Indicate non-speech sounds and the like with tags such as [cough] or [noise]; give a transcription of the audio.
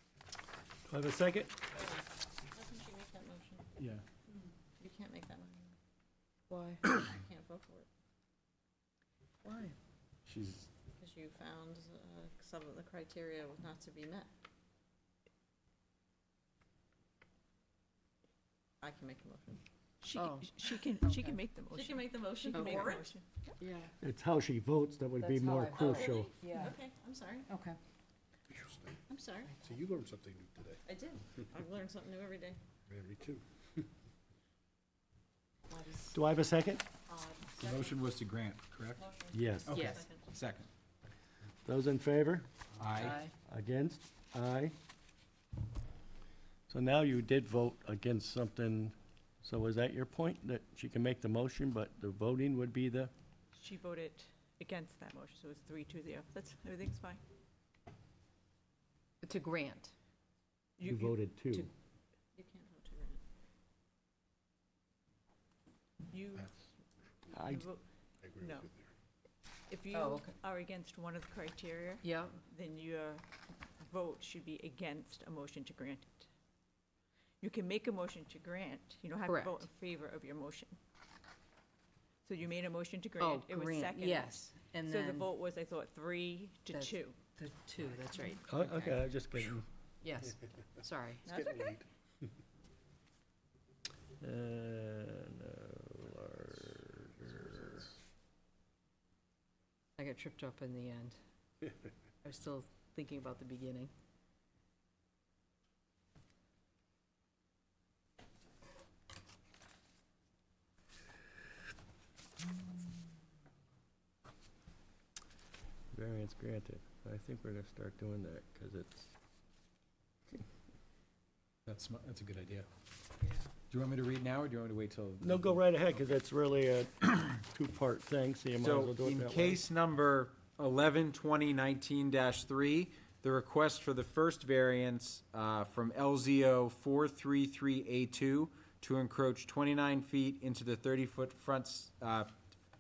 Do I have a second? Why can't you make that motion? Yeah. You can't make that [coughs] motion. Why? I can't vote for it, Why? She's, because you found, uh, some of the criteria was not to be met. I can make the motion. She, Oh. can- she can, she can make the She motion. can make the motion. can make for the it? Yeah. It's how she votes that would be That's how more I vote. Oh, crucial. really? Yeah. Okay, I'm sorry, Okay. interesting. I'm sorry. So you learned something new today. I [laughs] did. I've learned something new every day. Yeah, me too. [laughs] That is Do I have a second? odd. The motion was to grant, correct? Second. Motion. Yes. Okay. Yes. Second. Second. Those in favor? Aye. Aye. Against? Aye. So now you did vote against something, so is that your point, that she can make the motion, but the voting would be the? She voted against that motion, so it's three to zero. That's, everything's fine. To grant. You- you- two. to- You can't vote to grant. You, I, you vote- I agree with No. you if Oh, you okay. are against one of the criteria, Yeah. then your vote should be against a motion to grant it. You can make a motion to grant, you don't have to vote Correct. in favor of your motion. So you made a motion to Oh, grant, it was grant, seconded. yes. And So the then vote was, I thought, three to That's- two. the two, that's right. oh, okay, I just kidding. Yes, sorry. there. It's getting late. And, uh, larger. I got tripped up in the end. I was still thinking about the beginning. Variance granted. I think we're gonna start doing that, because it's, That's, sm- that's a good idea. Do you want me to read now, or do you want me to wait till? no, go right ahead, because it's really a [clears throat] two-part thing, so you might as well So do it in that way. case number eleven twenty nineteen three, the request for the first variance, uh, from LZO four three three A two to encroach twenty-nine feet into the thirty-foot fronts, uh,